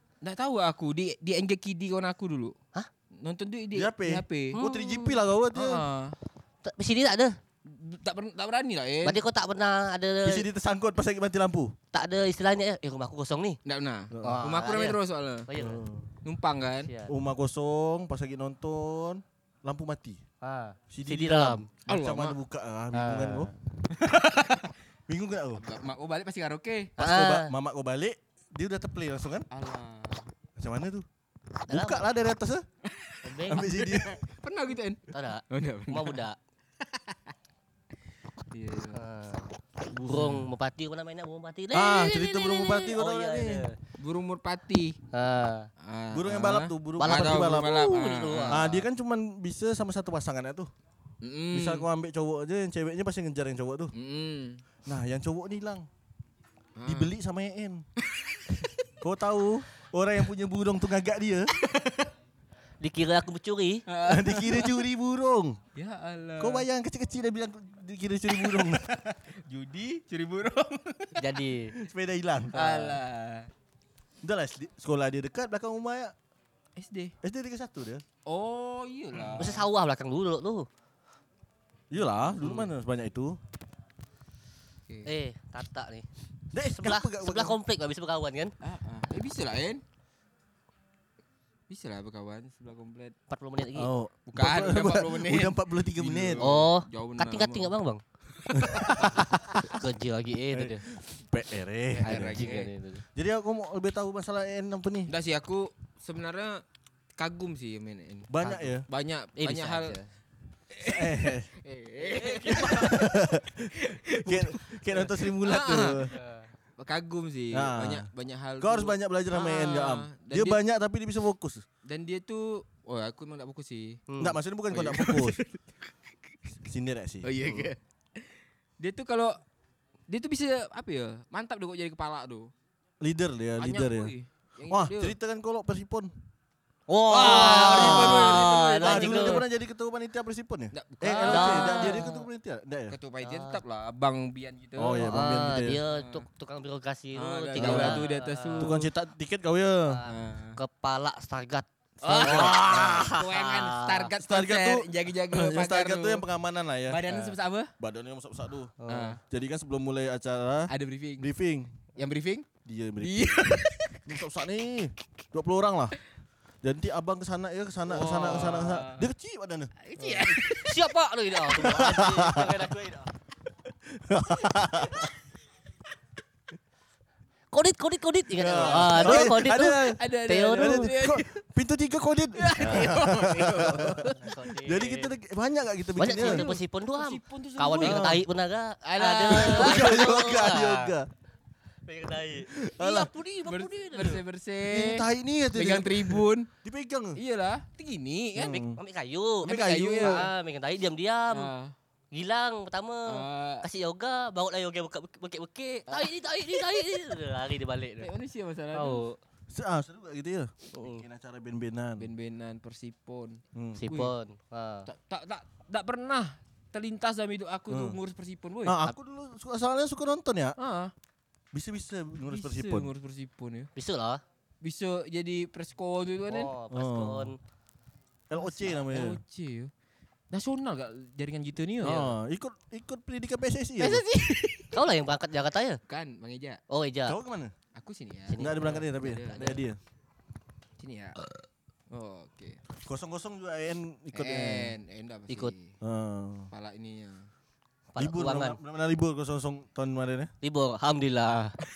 Tak tahu lah aku di di engage kidi kawan aku dulu. Hah? Nonton tu di, Di HP. Di HP. Hmm. Oh 3GP lah kau tu. Ah. Tak, di sini tak ada. Tak, ber, tak berani lah eh. Berarti kau tak pernah ada Di sini tersangkut pas lagi mati lampu. tak ada istilahnya eh rumah aku kosong ni. Tak benar. Ah, Rumah aku ramai iya. terus soalnya. Oh, iya. ke? Numpang kan. Sial. Rumah kosong, pas lagi nonton, lampu mati. Ha. CD, CD di dalam. dalam. Macam Allah, mana Mak. buka ah, bingung kan kau? bingung kan kau? Ba- Mak kau balik pasti eh. karaoke. Pas kau ba- Ah. mamak kau balik, dia udah terplay langsung kan? Alah. Macam mana tu? Dalam. Buka lah dari atas ah. Obeng. Ambil CD. Pernah gitu En? Tak ada. Oh, tak Rumah budak. Iya. Burung merpati kau nak main nak burung merpati. ah, cerita burung merpati kau Oh tahu iya. tak ni. iya. Burung merpati. Ha. Ah, Burung yang ah. balap tu, burung Balap merpati tahu, balap. burung balap. Uh, Ah, dia keluar. Ah, dia kan cuman bisa sama satu pasangan lah tu. Mm. Hmm. Bisa kau ambil cowok je, yang ceweknya pasti ngejar yang cowok tu. Mm. Nah, yang cowok ni hilang. Hmm. Dibeli sama EN. Kau tahu orang yang punya burung tu ngagak dia. Dikira aku mencuri. Dikira curi burung. Ya Allah. Ah. Kau bayang kecil-kecil dia bilang dikira curi burung. judi, curi burung. Jadi Sepeda hilang. Ah. Alah. Dah lah sedi- sekolah dia dekat belakang rumah ya. SD. SD 31 dia. Oh, Ah. iyalah. masa sawah belakang dulu tu. Iyalah, Hmm. dulu mana sebanyak itu. Okay. Eh, tatak ni. Dek, eh, Sebelah kenapa kau- sebelah kau- komplek lah bisa berkawan kan? Ah, ah. Eh, bisa lah, En. Bisa lah berkawan sebelah komplit. 40 menit lagi. Oh, Bukan, udah 40 menit. Udah 43 menit. Gila. Oh, Jauh benar lah, kating-kating kat bang bang. Kerja lagi eh tu dia. PR eh. Ada lagi, Kerja eh. dia tu. Jadi aku mau lebih tahu masalah N apa ni. Enggak sih aku sebenarnya kagum sih main ini. Banyak ya? Banyak Eh, banyak bisa hal. aja. Eh, Kayak kayak nonton Sri Mulat Ah. tu. eh, kagum sih. Ah. Banyak banyak hal. Kau harus tuh. banyak belajar sama N ya Am. Ah, dan Dia dia- banyak tapi dia bisa fokus. Dan dia tuh Oh aku memang tak fokus sih Hmm. Enggak, maksudnya bukan kau tak fokus. Sindir tak sih? Oh, iya ke Dia tuh kalau Dia tuh bisa Apa ya Mantap dia kok jadi kepala tuh Leader dia, Banyak, leader ya. dia. woi, yang Wah, dia. ceritakan kolok Persipon. Wah, ribet, oh, ribet, ribet. dah Ah, anjing dulu dia jingga. pernah jadi ketua panitia Persipon ya? Nggak, Eh, bukan. LHC, Dah. dah, dia ada ketua panitia. Enggak ya? Ketua panitia tetap lah Abang Bian gitu Oh, iya. Abang Bian Ah, gitu ya. dia tuk- tukang birokrasi tu, Ah, dah, tiga dah, orang. tu di atas tu. Tukang cetak tiket kau ya. Ah. Kepala Stargat. Ah, kewenangan Stargat Stargat Stargat tuh- tuh jaga-jaga Yang pagar target lu. tuh yang pengamanan lah ya. Badannya Ah. sebesar apa? Badannya besar-besar tuh. Ah. Jadi kan sebelum mulai acara Ada briefing. briefing, Yang briefing? dia yang briefing. Iya. Ini Besar-besar nih. 20 orang lah. Dan nanti abang ke sana ya, ke sana, ke sana, ke sana, ke sana. Dia kecil badannya. Kecil. Siap pak tu dah. Kodit, kodit, kodit. Ingat tak? Ah, Oh, iya, dia kodit tu. ada. Ada Iya. ada. Teo ada, tu. Ada ada. tu. Kok, Iya. pintu tiga kodit. Kodit. Jadi kita ada- banyak gak kita banyak bikinnya? cerita Persipon tu am. Persipon tu seru. Iya. Kawan Iya, dia ketarik pun ada. Alah. Ada. Yoga, yoga, Ah. yoga. Dia ketarik. Alah. Iya, pudi, bang Ber- pudi. Ini Bersih-bersih. tai ni kata Iya, dia. Pegang tribun. Dipegang. ke? Iyalah, tinggi kan. Ambil ambil kayu. Ambil kayu. Ah, ambil kayu Hmm. diam-diam. Ah. Gilang pertama. Ah. Kasih yoga, baru lah yoga buka- bekik-bekik. Tarik ni, tarik ni, tarik ni. Dia Lari dia balik tu. Kayak manusia masalah tu. Tahu. Se- Ah, seru gak gitu ya? Oh. Bikin acara ben-benan. Ben-benan Persipon. Hmm. Sipon. Ha. Tak tak tak tak pernah terlintas dalam hidup aku tuh ngurus Persipon, boy. Ah, aku dulu suka, soalnya suka nonton ya. Ah, Bisa-bisa ngurus bisa Persipon. Ngurus Persipon ya. Bisa lah. Bisa jadi preskon tu kan. Oh, Paskon. LOC namanya. OC ya. Nasional gak jaringan gitu nih ya? Ah, ikut ikut pendidikan PSSI ya. Masa sih? Kau lah yang berangkat Jakarta ya? Kan, Bang Eja. Oh, Eja. Kau ke mana? Aku sini ya. Sini. Enggak ada berangkat dia tapi Nggak ada, ada dia. Sini ya. Oh, oke. Kosong-kosong juga AN ikut. En, en dah pasti. Ikut. Ah. Kepala ini ya. Kepala libur keuangan. benar-benar libur kosong-kosong tahun kemarin ya. Libur. Alhamdulillah.